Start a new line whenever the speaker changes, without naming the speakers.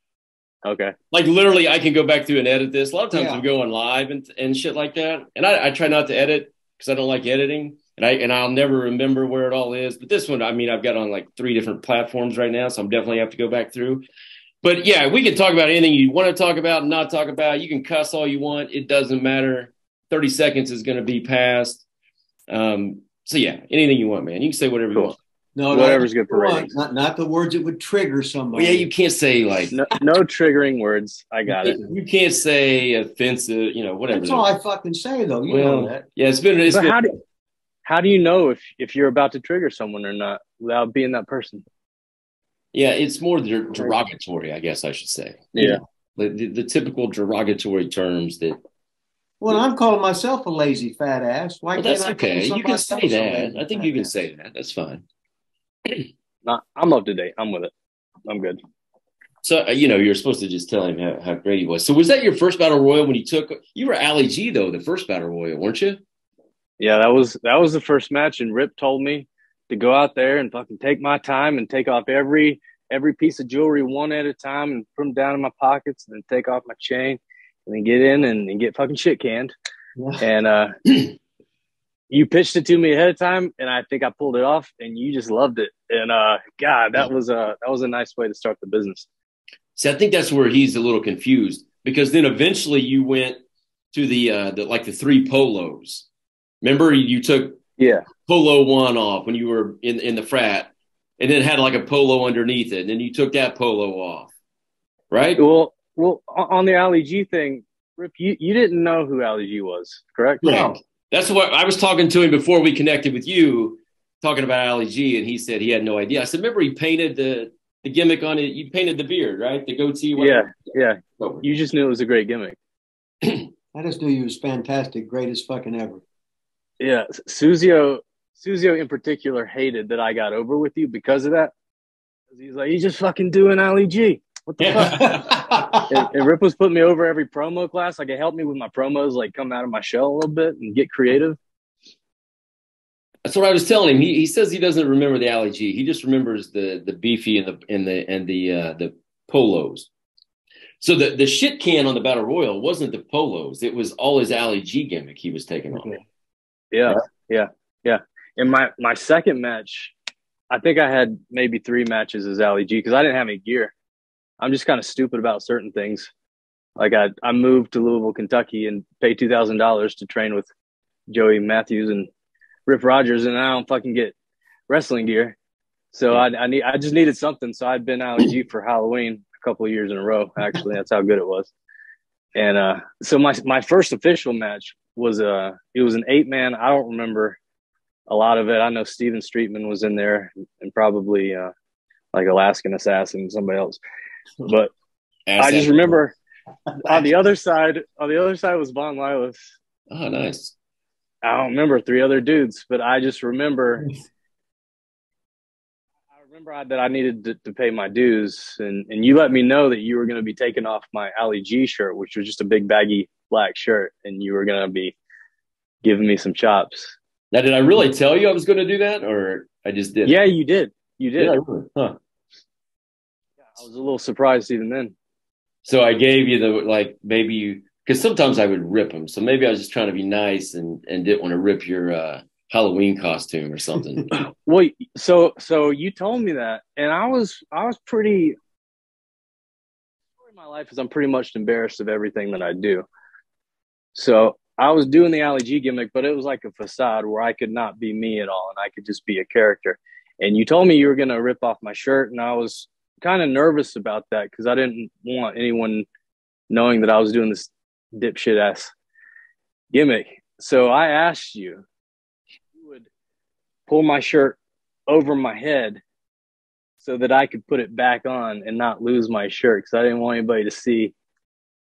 Okay.
Like literally, I can go back through and edit this. A lot of times
Yeah.
I'm going live and and shit like that, and I, I try not to edit because I don't like editing, and I and I'll never remember where it all is. But this one, I mean, I've got on like three different platforms right now, so I'm definitely have to go back through. But yeah, we can talk about anything you want to talk about and not talk about. You can cuss all you want; it doesn't matter. Thirty seconds is going to be passed. Um, so yeah, anything you want, man. You can say whatever you want.
No,
Whatever's
not,
good for ratings.
Not, not the words that would trigger
Well,
somebody.
yeah, you can't say like
No, no triggering words. I got it.
You can't say offensive, you know, whatever.
That's all I fucking say, though. You
Well,
know that.
Yeah, it's been. It's
But
been
how do how do you know if if you're about to trigger someone or not without being that person?
Yeah, it's more der- derogatory, I guess I should say.
Yeah.
The, the, the typical derogatory terms that.
Well, I'm calling myself a lazy fat ass. Why
Well,
can't
that's
I
okay. You can say that. I think you can
ass?
say that. That's fine.
Not, I'm up to date. I'm with it. I'm good.
So uh, you know, you're supposed to just tell him how, how great he was. So was that your first battle royal when he took? You were Ali G though, the first battle royal, weren't you?
Yeah, that was that was the first match, and Rip told me to go out there and fucking take my time and take off every every piece of jewelry one at a time and put them down in my pockets, and then take off my chain, and then get in and, and get fucking shit canned.
Yeah.
And uh, you pitched it to me ahead of time, and I think I pulled it off, and you just loved it. And uh, God, that was a that was a nice way to start the business.
See, I think that's where he's a little confused because then eventually you went to the uh the like the three polos. Remember you took
Yeah,
polo one off when you were in in the frat, and then had like a polo underneath it, and then you took that polo off, right?
well, well, on on the Ali G thing, Rip, you, you didn't know who Ali G was, correct?
Correct. That's what I was talking to him before we connected with you, talking about Ali G, and he said he had no idea. I said, remember he painted the the gimmick on it. You painted the beard, right? The goatee.
Yeah,
whatever.
yeah.
Oh,
You just knew it was a great gimmick.
I just knew you was fantastic, greatest fucking ever.
Yeah, Suzio, Suzio in particular hated that I got over with you because of that. He's like, you just fucking doing Ali G. What the fuck? And, and Rip was putting me over every promo class. Like, it helped me with my promos, like come out of my shell a little bit and get creative.
That's what I was telling him. He he says he doesn't remember the Ali G. He just remembers the the beefy and the and the and the uh, the polos. So the the shit can on the battle royal wasn't the polos. It was all his Ali G gimmick he was taking on.
Yeah, yeah, yeah. In my my second match, I think I had maybe three matches as Ali G because I didn't have any gear. I'm just kind of stupid about certain things. Like I I moved to Louisville, Kentucky, and paid two thousand dollars to train with Joey Matthews and Rip Rogers, and I don't fucking get wrestling gear. So I I need I just needed something. So I'd been Ali G for Halloween a couple of years in a row. Actually, that's how good it was. And uh, so my my first official match was a it was an eight man. I don't remember a lot of it. I know Steven Streetman was in there and probably uh like Alaskan Assassin somebody else. But I just remember on the other side on the other side was Von Lilas.
Oh, nice.
I don't remember three other dudes, but I just remember I remember I, that I needed to, to pay my dues, and and you let me know that you were going to be taking off my Ali G shirt, which was just a big baggy black shirt, and you were going to be giving me some chops.
Now, did I really tell you I was going to do that, or I just did?
Yeah, you did. You did.
Really? Huh.
I was a little surprised even then.
So I gave you the like maybe you because sometimes I would rip them. So maybe I was just trying to be nice and and didn't want to rip your uh, Halloween costume or something.
Well, so so you told me that, and I was I was pretty. My life is I'm pretty much embarrassed of everything that I do. So I was doing the Ali G gimmick, but it was like a facade where I could not be me at all, and I could just be a character. And you told me you were going to rip off my shirt, and I was kind of nervous about that because I didn't want anyone knowing that I was doing this dipshit ass gimmick. So I asked you, you would pull my shirt over my head so that I could put it back on and not lose my shirt because I didn't want anybody to see,